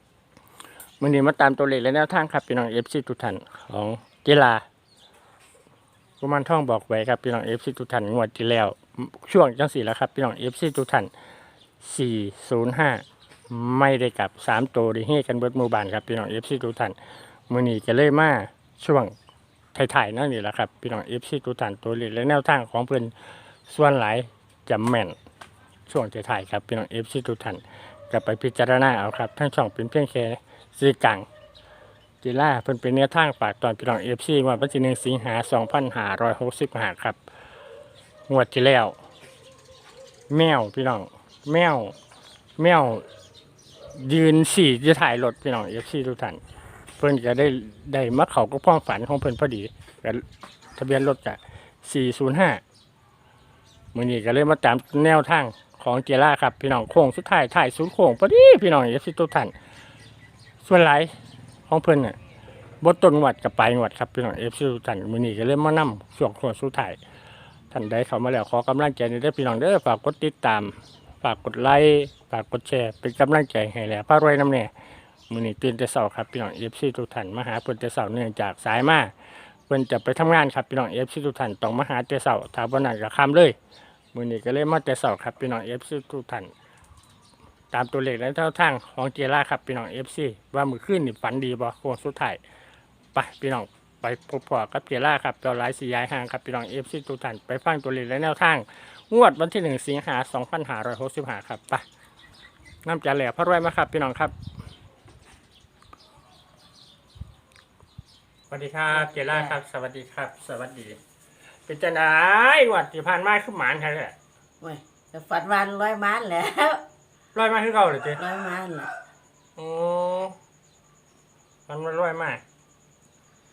วันนี้มาตามตัวเลขและแนวทางครับพี่น้องเอฟซีทุกท่านของกีฬากุมารทองบอกไว้ครับพี่น้องเอฟซีทุกท่านงวดที่แล้ว ช่วงจังสี่แล้วครับพี่น้องเอฟซีทุกท่านสี่ศูนย์ห้าไม่ได้กลับสามตัวได้เฮกันเบิดมูบานครับพี่น้องเอฟซีทุกท่านมือนี้ก็เลยมาช่วงถ่ายๆนั่นนี่แหละครับพี่น้องเอฟซีทุกท่านตัวเลขและแนวทางของเพิ่อน ส่วนหลายจะแม่นช่วงจะถ่ายครับพี่น้องเอฟซีทุกท่านกลับไปพิจารณาเอาครับทั้งช่องเป็นเพียงแค่ซื้อกลางจีล่าเพิ่นเป็นเนื้อทางฝากตอนพี่น้องเอฟซีวันที่หนึ่งสิงหาสองพันห้าร้อยหกสิบห้าครับงวดที่แล้ว แมวพี่น้องแมวแมวยืนสี่จะถ่ายรถพี่น้องเอฟซีทุกท่านเพิ่นก็ได้ได้มาเขาก็พ้องฝันของเพิ่นพอดีทะเบียนรถจะสี่ศูนย์ห้า มื่อนี้ก็เลยมาตามแนวทางของเจล่าครับ พี่น้องโค้งสุดท้ายถ่ายศูนย์โค้งพอดีพี่น้องเอฟซีทุกท่านส่วนหลายของเพิ่อนน่ะบทต้นงวดกับปลายงวดครับพี่น้องเอฟซีทุกท่านมื่อนี้ก็เลยมานํช่วงโค้งสุดท้ายท่านใดเข้ามาแล้วขอกำลังใจในเด้พี่น้องเด้อฝากกดติดตาม ฝากกดไลค์ฝากกดแชร์เป็นกำลังใจให้แหล้วพระรวยน้ำเนี่ยมื่อนี้ตื่นแต่เช้าครับพี่น้องเอฟซีทุกท่านมาหาเพิ่อนแต่เช้าเนื่องจากสายมาเพิ่อนจะไปทำงานครับพี่น้องเอฟซีทุกท่านต้องมาหาแต่เช้าถ้าบ่นั้นก็คำเลย มือนี้ก็เลยมาแต่เสาครับพี่น้องเอฟซีทุกท่านตามตัวเลขและเท่าทางของเจล่าครับพี่น้องเอฟซีว่ามือขึ้นนี่ฝันดีบ่โค้งสุดท้ายไปพี่น้องไปพบพอกับเจล่าครับตัวหลายสีย้ายห่างครับพี่น้องเอฟซีทุกท่านไปฟังตัวเลขและแนวทางงวดวันที่หนึ่งสิงหาสองพันห้าร้อยหกสิบห้าครับไปน้ำจ่าแหล่พระรวยมาครับ พี่น้องครับสวัสดีครับเจล่าครับ สวัสดีครับ สวัสดี เป็นจังไดงวดที่ผ่านมาคือหมานใช่ไหมโอ้ยแต่ฝันวันร้อยม้านแหล้วร้อยมากคือเก่าเลยเจ๊ร้อยม้านแหละโอ้มันมันร้อยมาก